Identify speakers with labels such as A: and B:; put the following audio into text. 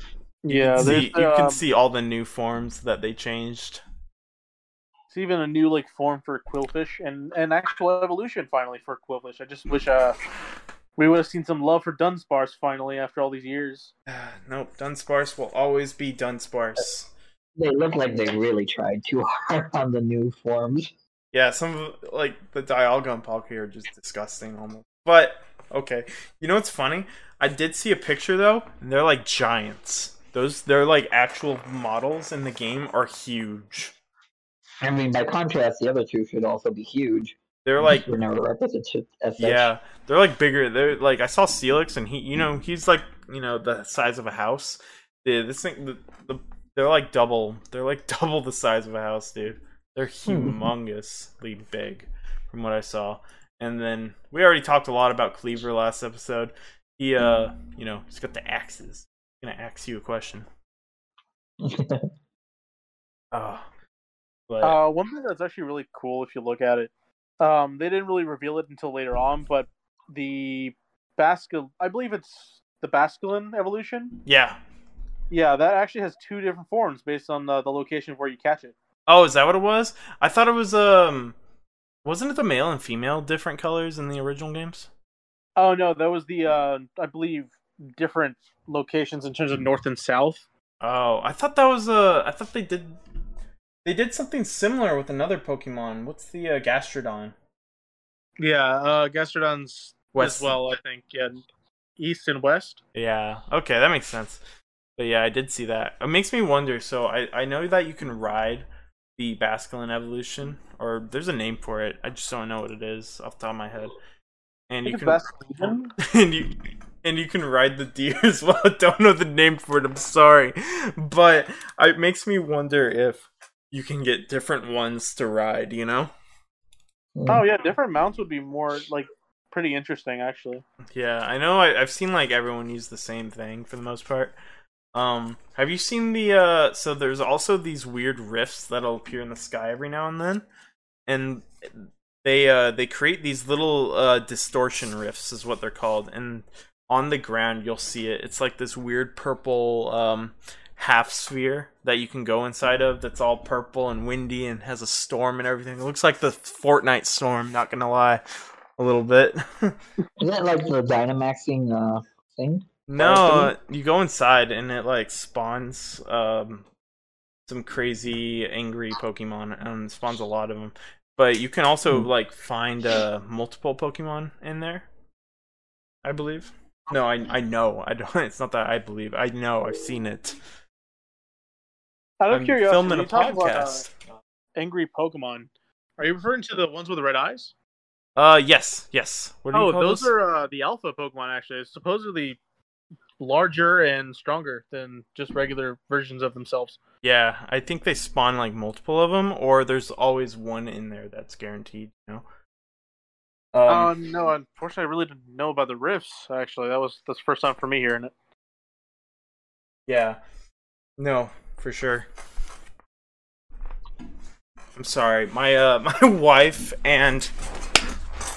A: Yeah,
B: you,
A: there's
B: see, you can
A: um,
B: see all the new forms that they changed.
A: It's even a new like form for Qwilfish and an actual evolution finally for Qwilfish. I just wish uh we would have seen some love for Dunsparce finally after all these years.
B: nope, Dunsparce will always be Dunsparce.
C: They look like they really tried too hard on the new forms.
B: Yeah, some of like the Dialga and Palkia are just disgusting almost. But okay, you know what's funny? I did see a picture though, and they're like giants. Those they're like actual models in the game are huge.
C: I mean, by contrast, the other two should also be huge.
B: They're like
C: were never represented as such.
B: yeah, they're like bigger. They're like I saw Steelix and he, you know, he's like you know the size of a house. The this thing, the, the they're like double. They're like double the size of a house, dude. They're hmm. humongously big, from what I saw. And then we already talked a lot about Kleavor last episode. He, uh, hmm. you know, he's got the axes. Gonna ask you a question. Oh, but
A: Uh, one thing that's actually really cool if you look at it, um, they didn't really reveal it until later on, but the Bascul, I believe it's the Basculin evolution.
B: yeah.
A: Yeah, that actually has two different forms based on the, the location of where you catch it.
B: Oh, is that what it was? I thought it was um, wasn't it the male and female different colors in the original games?
A: Oh no, that was the uh, I believe different locations in terms of north and south.
B: Oh, I thought that was uh, I thought they did, they did something similar with another Pokemon. What's the uh, Gastrodon?
A: Yeah, uh, Gastrodon's
B: West.
A: as well. I think yeah, east and west.
B: Yeah. Okay, that makes sense. But yeah, I did see that. It makes me wonder. So I I know that you can ride the Basculin evolution, or there's a name for it. I just don't know what it is off the top of my head. And you can
A: Basculin.
B: and you and you can ride the deer as well. I don't know the name for it. I'm sorry, but it makes me wonder if you can get different ones to ride. You know?
A: Oh yeah, different mounts would be more like pretty interesting actually.
B: Yeah, I know. I, I've seen like everyone use the same thing for the most part. Um, have you seen the? uh So there's also these weird rifts that'll appear in the sky every now and then, and they uh they create these little uh distortion rifts is what they're called, and on the ground you'll see it. It's like this weird purple um half sphere that you can go inside of. That's all purple and windy and has a storm and everything. It looks like the Fortnite storm. Not gonna lie, a little bit.
C: Isn't that like the Dynamaxing uh, thing?
B: No, you go inside and it like spawns um some crazy angry Pokemon and spawns a lot of them. But you can also
C: Hmm.
B: like find uh multiple Pokemon in there. I believe. No, I I know. I don't. It's not that I believe. I know. I've seen it.
A: Out of
B: I'm
A: curiosity,
B: filming a
A: you talk about, uh,
B: podcast.
A: angry Pokemon. Are you referring to the ones with the red eyes?
B: Uh, yes, yes. What do you
A: Oh,
B: call
A: those
B: those?
A: are uh, the alpha Pokemon. Actually, it's supposedly larger and stronger than just regular versions of themselves.
B: Yeah, I think they spawn like multiple of them, or there's always one in there that's guaranteed. You know. Um,
A: uh, no, unfortunately, I really didn't know about the rifts. Actually, that was that's the first time for me hearing it.
B: Yeah. No, for sure. I'm sorry. My uh my wife and